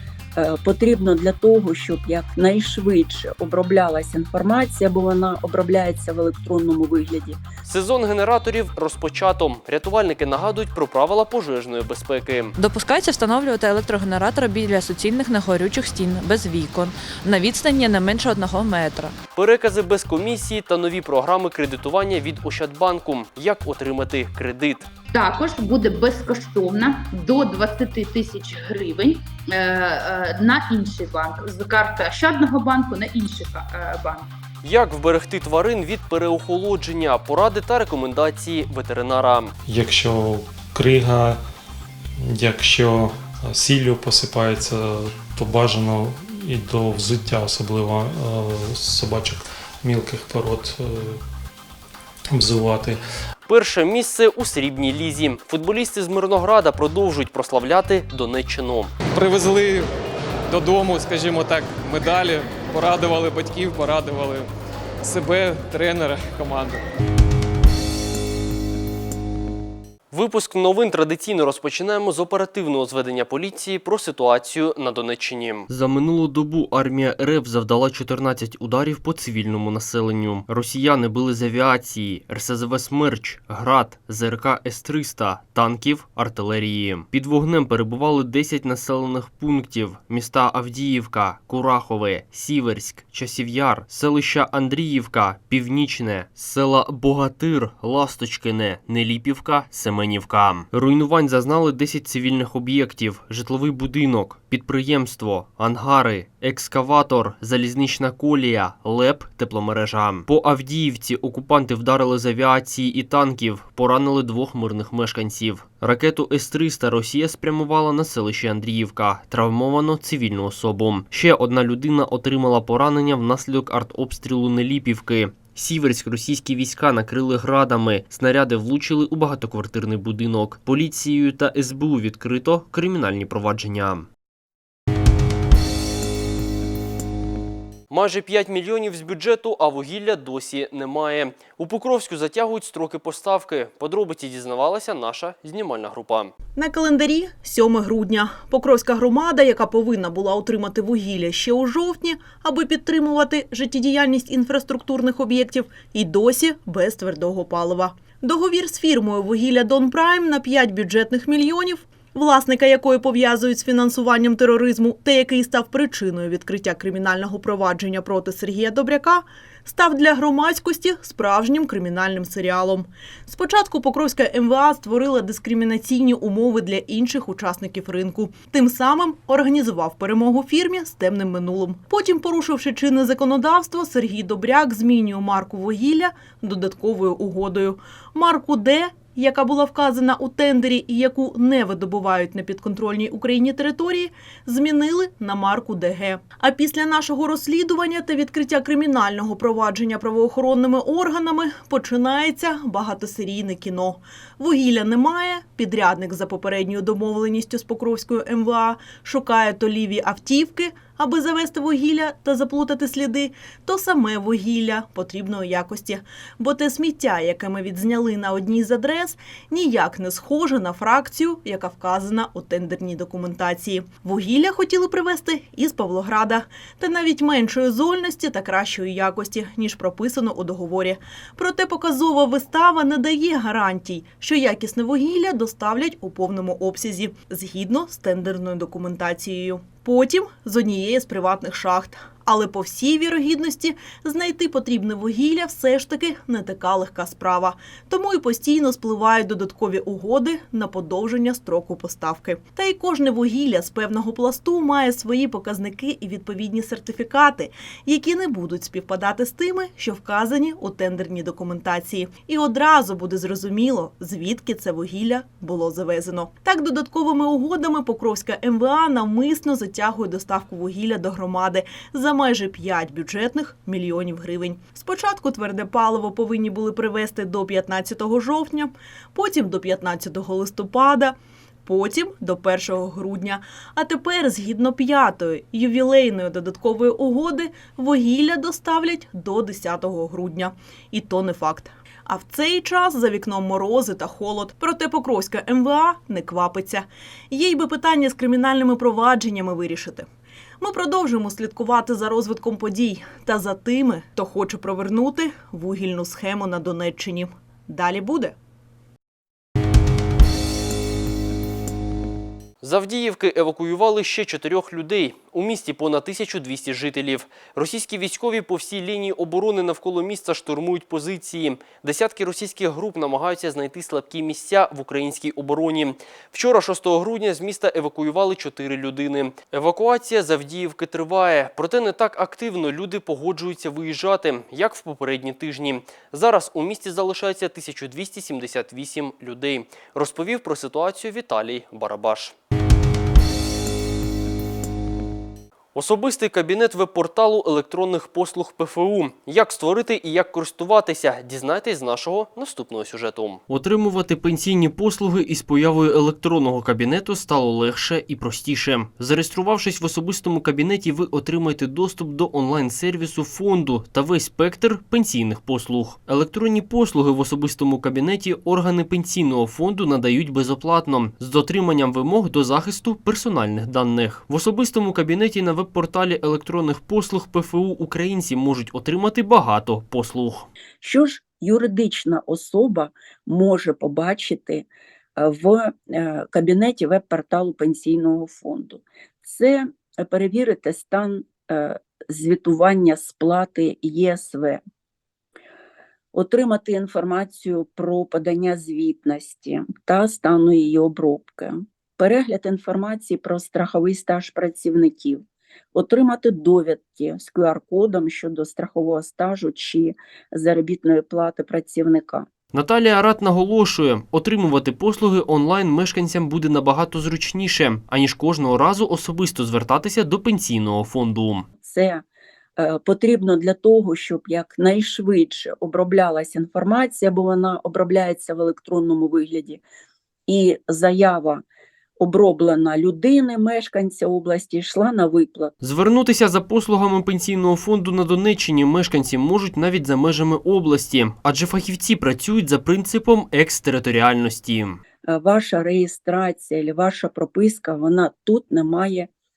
потрібно для того, щоб якнайшвидше оброблялася інформація, бо вона обробляється в електронному вигляді. Сезон генераторів розпочато. Рятувальники нагадують про правила пожежної безпеки. Допускається встановлювати електрогенератора біля суцільних негорючих стін без вікон на відстані не менше одного метра. Перекази без комісії та нові програми кредитування від Ощадбанку. Як отримати кредит? Також буде безкоштовна до 20 тисяч гривень е, е, на інший банк з карти Ощадного банку на інший е, банк. Як вберегти тварин від переохолодження? Поради та рекомендації ветеринара. Якщо крига, якщо сіллю посипається, то бажано і до взуття, особливо е, собачок мілких пород, е, взувати. Перше місце у срібній лізі. Футболісти з Мирнограда продовжують прославляти Донеччину. привезли додому, скажімо так, медалі, порадували батьків, порадували себе, тренера, команду. Випуск новин традиційно розпочинаємо з оперативного зведення поліції про ситуацію на Донеччині. За минулу добу армія РФ завдала 14 ударів по цивільному населенню. Росіяни били з авіації, РСЗВ Смерч, ГРАД, ЗРК С-300, танків, артилерії. Під вогнем перебували 10 населених пунктів: міста Авдіївка, Курахове, Сіверськ, Часів'яр, селища Андріївка, Північне, села Богатир, Ласточкине, Неліпівка, Семенівка. Руйнувань зазнали 10 цивільних об'єктів: житловий будинок, підприємство, ангари, екскаватор, залізнична колія, ЛЕП, тепломережа. По Авдіївці окупанти вдарили з авіації і танків, поранили двох мирних мешканців. Ракету С-300 Росія спрямувала на селище Андріївка. Травмовано цивільну особу. Ще одна людина отримала поранення внаслідок артобстрілу Неліпівки. Сіверськ російські війська накрили градами. Снаряди влучили у багатоквартирний будинок. Поліцією та СБУ відкрито кримінальні провадження. Майже 5 мільйонів з бюджету, а вугілля досі немає. У Покровську затягують строки поставки. Подробиці дізнавалася наша знімальна група. На календарі 7 грудня. Покровська громада, яка повинна була отримати вугілля ще у жовтні, аби підтримувати життєдіяльність інфраструктурних об'єктів, і досі без твердого палива. Договір з фірмою вугілля Дон Прайм на 5 бюджетних мільйонів, власника якої пов'язують з фінансуванням тероризму, та який став причиною відкриття кримінального провадження проти Сергія Добряка, став для громадськості справжнім кримінальним серіалом. Спочатку Покровська МВА створила дискримінаційні умови для інших учасників ринку, тим самим організував перемогу фірмі з темним минулим. Потім, порушивши чинне законодавство, Сергій Добряк змінює марку вугілля додатковою угодою. Марку Д. Яка була вказана у тендері і яку не видобувають на підконтрольній Україні території, змінили на марку ДГ. А після нашого розслідування та відкриття кримінального провадження правоохоронними органами починається багатосерійне кіно. Вугілля немає. Підрядник за попередньою домовленістю з Покровською МВА шукає то ліві автівки, аби завести вугілля та заплутати сліди, то саме вугілля потрібної якості. Бо те сміття, яке ми відзняли на одній з адрес, ніяк не схоже на фракцію, яка вказана у тендерній документації. Вугілля хотіли привезти із Павлограда, та навіть меншої зольності та кращої якості, ніж прописано у договорі. Проте показова вистава не дає гарантій, що якісне вугілля доставлять у повному обсязі згідно з тендерною документацією. Потім з однієї з приватних шахт. Але по всій вірогідності знайти потрібне вугілля все ж таки не така легка справа. Тому і постійно спливають додаткові угоди на подовження строку поставки. Та й кожне вугілля з певного пласту має свої показники і відповідні сертифікати, які не будуть співпадати з тими, що вказані у тендерній документації. І одразу буде зрозуміло, звідки це вугілля було завезено. Так, додатковими угодами Покровська МВА навмисно затягує доставку вугілля до громади. За майже 5 бюджетних мільйонів гривень. Спочатку тверде паливо повинні були привезти до 15 жовтня, потім до 15 листопада, потім до 1 грудня. А тепер, згідно п'ятої ювілейної додаткової угоди, вугілля доставлять до 10 грудня. І то не факт. А в цей час за вікном морози та холод. Проте Покровська МВА не квапиться. Їй би питання з кримінальними провадженнями вирішити. Ми продовжуємо слідкувати за розвитком подій та за тими, хто хоче провернути вугільну схему на Донеччині. Далі буде. З Авдіївки евакуювали ще чотирьох людей. У місті понад 1200 жителів. Російські військові по всій лінії оборони навколо міста штурмують позиції. Десятки російських груп намагаються знайти слабкі місця в українській обороні. Вчора, 6 грудня, з міста евакуювали чотири людини. Евакуація з Авдіївки триває, проте не так активно люди погоджуються виїжджати, як в попередні тижні. Зараз у місті залишається 1278 людей. Розповів про ситуацію Віталій Барабаш. Особистий кабінет веб-порталу електронних послуг ПФУ. Як створити і як користуватися, дізнайтесь з нашого наступного сюжету. Отримувати пенсійні послуги із появою електронного кабінету стало легше і простіше. Зареєструвавшись в особистому кабінеті, ви отримаєте доступ до онлайн-сервісу фонду та весь спектр пенсійних послуг. Електронні послуги в особистому кабінеті органи пенсійного фонду надають безоплатно з дотриманням вимог до захисту персональних даних. В особистому кабінеті на веб-порталі електронних послуг ПФУ українці можуть отримати багато послуг. Що ж юридична особа може побачити е, в е, кабінеті веб-порталу пенсійного фонду? Це е, перевірити стан звітування сплати ЄСВ, отримати інформацію про подання звітності та стану її обробки, перегляд інформації про страховий стаж працівників, отримати довідки з QR-кодом щодо страхового стажу чи заробітної плати працівника. Наталія Арат наголошує, отримувати послуги онлайн мешканцям буде набагато зручніше, аніж кожного разу особисто звертатися до пенсійного фонду. Це е, потрібно для того, щоб якнайшвидше оброблялася інформація, бо вона обробляється в електронному вигляді, і заява оброблена людини, мешканця області, йшла на виплату. Звернутися за послугами пенсійного фонду на Донеччині мешканці можуть навіть за межами області, адже фахівці працюють за принципом екстериторіальності. Е, Ваша реєстрація чи ваша прописка, вона тут не має